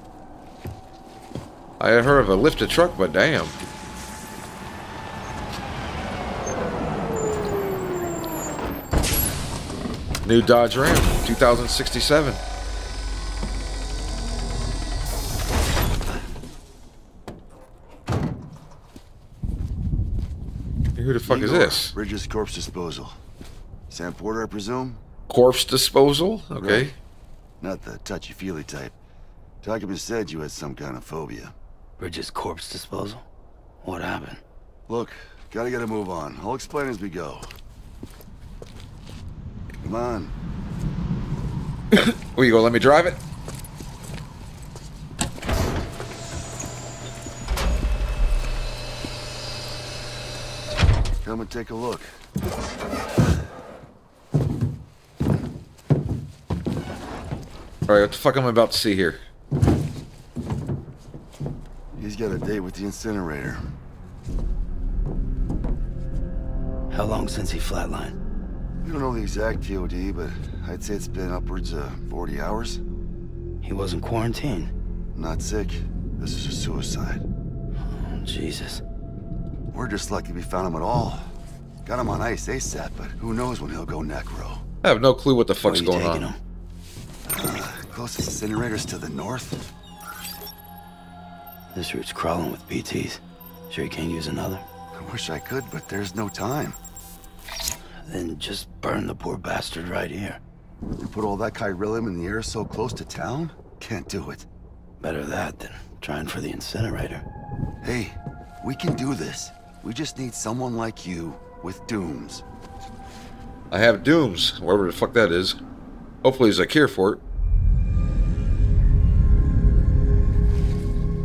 I heard of a lifted truck, but damn. New Dodge Ram, 2067. Who the fuck is this? Bridges Corpse Disposal. Sam Porter, I presume? Corpse disposal? Okay. Right. Not the touchy-feely type. Document said you had some kind of phobia. Bridges corpse disposal? What happened? Look, gotta get a move on. I'll explain as we go. Come on. Where you go? Let me drive it. Come and take a look. All right, what the fuck am I about to see here? He's got a date with the incinerator. How long since he flatlined? We don't know the exact TOD, but I'd say it's been upwards of 40 hours. He wasn't quarantined. Not sick. This is a suicide. Oh, Jesus. We're just lucky we found him at all. Got him on ice ASAP, but who knows when he'll go necro. I have no clue what the fuck's going taking on. him? Uh, Closest incinerators to the north? This route's crawling with BTs. Sure you can't use another? I wish I could, but there's no time. Then just burn the poor bastard right here. You put all that chiralium in the air so close to town? Can't do it. Better that than trying for the incinerator. Hey, we can do this. We just need someone like you with dooms. I have Dooms, wherever the fuck that is. Hopefully, there's a cure for it.